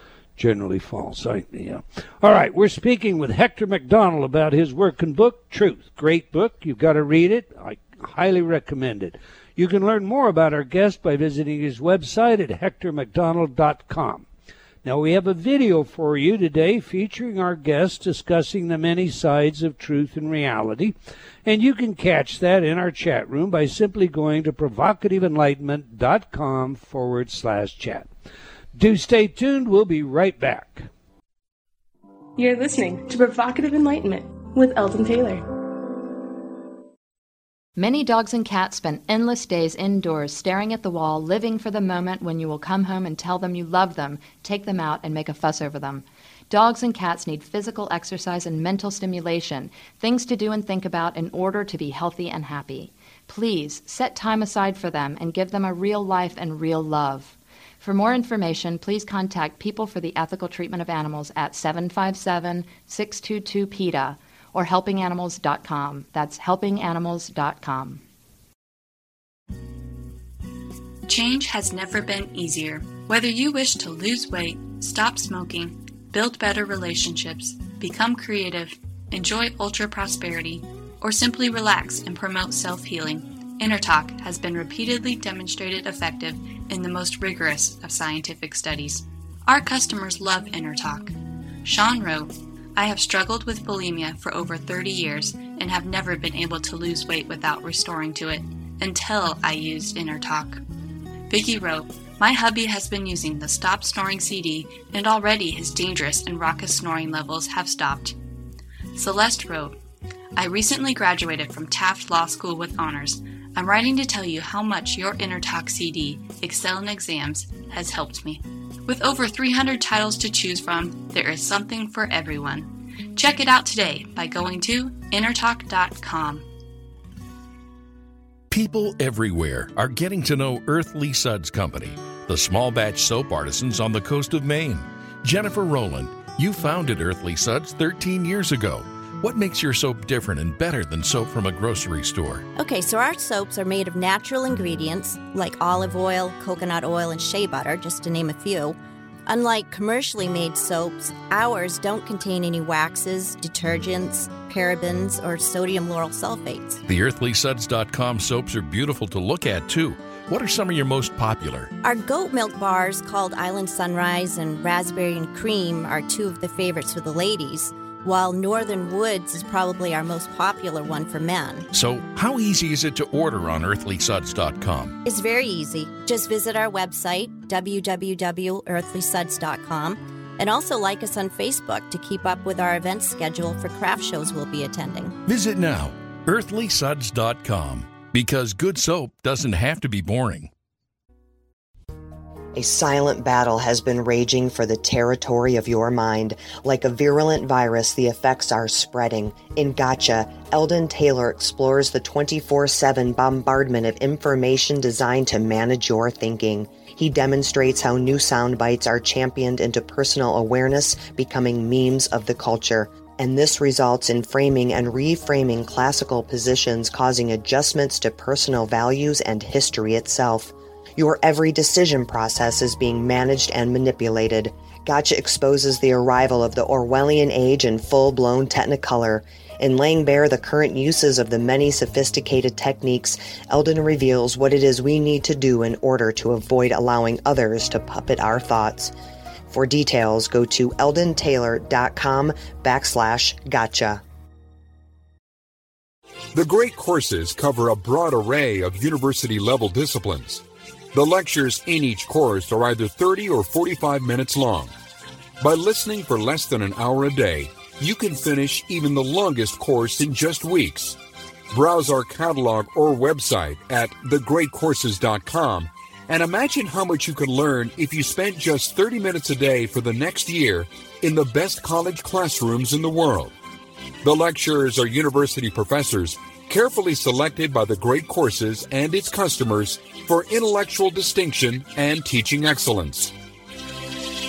generally false. I, yeah. All right, we're speaking with Hector Macdonald about his work and book, Truth. Great book. You've got to read it. I highly recommend it. You can learn more about our guest by visiting his website at hectormacdonald.com. Now, we have a video for you today featuring our guest discussing the many sides of truth and reality, and you can catch that in our chat room by simply going to provocativeenlightenment.com forward slash chat. Do stay tuned, we'll be right back. You're listening to Provocative Enlightenment with Eldon Taylor. Many dogs and cats spend endless days indoors staring at the wall, living for the moment when you will come home and tell them you love them, take them out, and make a fuss over them. Dogs and cats need physical exercise and mental stimulation, things to do and think about in order to be healthy and happy. Please set time aside for them and give them a real life and real love. For more information, please contact People for the Ethical Treatment of Animals at 757 622 PETA or helpinganimals.com. That's helpinganimals.com. Change has never been easier. Whether you wish to lose weight, stop smoking, build better relationships, become creative, enjoy ultra prosperity, or simply relax and promote self healing, InnerTalk has been repeatedly demonstrated effective in the most rigorous of scientific studies. Our customers love InnerTalk. Sean wrote, I have struggled with bulimia for over 30 years and have never been able to lose weight without restoring to it until I used InnerTalk. Vicky wrote, My hubby has been using the Stop Snoring CD and already his dangerous and raucous snoring levels have stopped. Celeste wrote, I recently graduated from Taft Law School with honors. I'm writing to tell you how much your InnerTalk CD, Excel in Exams, has helped me. With over 300 titles to choose from, there is something for everyone. Check it out today by going to innertalk.com. People everywhere are getting to know Earthly Suds Company, the small batch soap artisans on the coast of Maine. Jennifer Rowland, you founded Earthly Suds 13 years ago what makes your soap different and better than soap from a grocery store? Okay, so our soaps are made of natural ingredients like olive oil, coconut oil, and shea butter, just to name a few. Unlike commercially made soaps, ours don't contain any waxes, detergents, parabens, or sodium lauryl sulfates. The earthlysuds.com soaps are beautiful to look at, too. What are some of your most popular? Our goat milk bars called Island Sunrise and Raspberry and Cream are two of the favorites for the ladies while Northern Woods is probably our most popular one for men. So, how easy is it to order on earthlysuds.com? It's very easy. Just visit our website, www.earthlysuds.com, and also like us on Facebook to keep up with our event schedule for craft shows we'll be attending. Visit now, earthlysuds.com, because good soap doesn't have to be boring. A silent battle has been raging for the territory of your mind. Like a virulent virus, the effects are spreading. In Gotcha, Eldon Taylor explores the 24 7 bombardment of information designed to manage your thinking. He demonstrates how new sound bites are championed into personal awareness, becoming memes of the culture. And this results in framing and reframing classical positions, causing adjustments to personal values and history itself. Your every decision process is being managed and manipulated. Gotcha exposes the arrival of the Orwellian age in full blown technicolor. In laying bare the current uses of the many sophisticated techniques, Eldon reveals what it is we need to do in order to avoid allowing others to puppet our thoughts. For details, go to eldontaylor.com backslash gotcha. The great courses cover a broad array of university level disciplines. The lectures in each course are either 30 or 45 minutes long. By listening for less than an hour a day, you can finish even the longest course in just weeks. Browse our catalog or website at thegreatcourses.com and imagine how much you could learn if you spent just 30 minutes a day for the next year in the best college classrooms in the world. The lecturers are university professors carefully selected by the Great Courses and its customers for intellectual distinction and teaching excellence.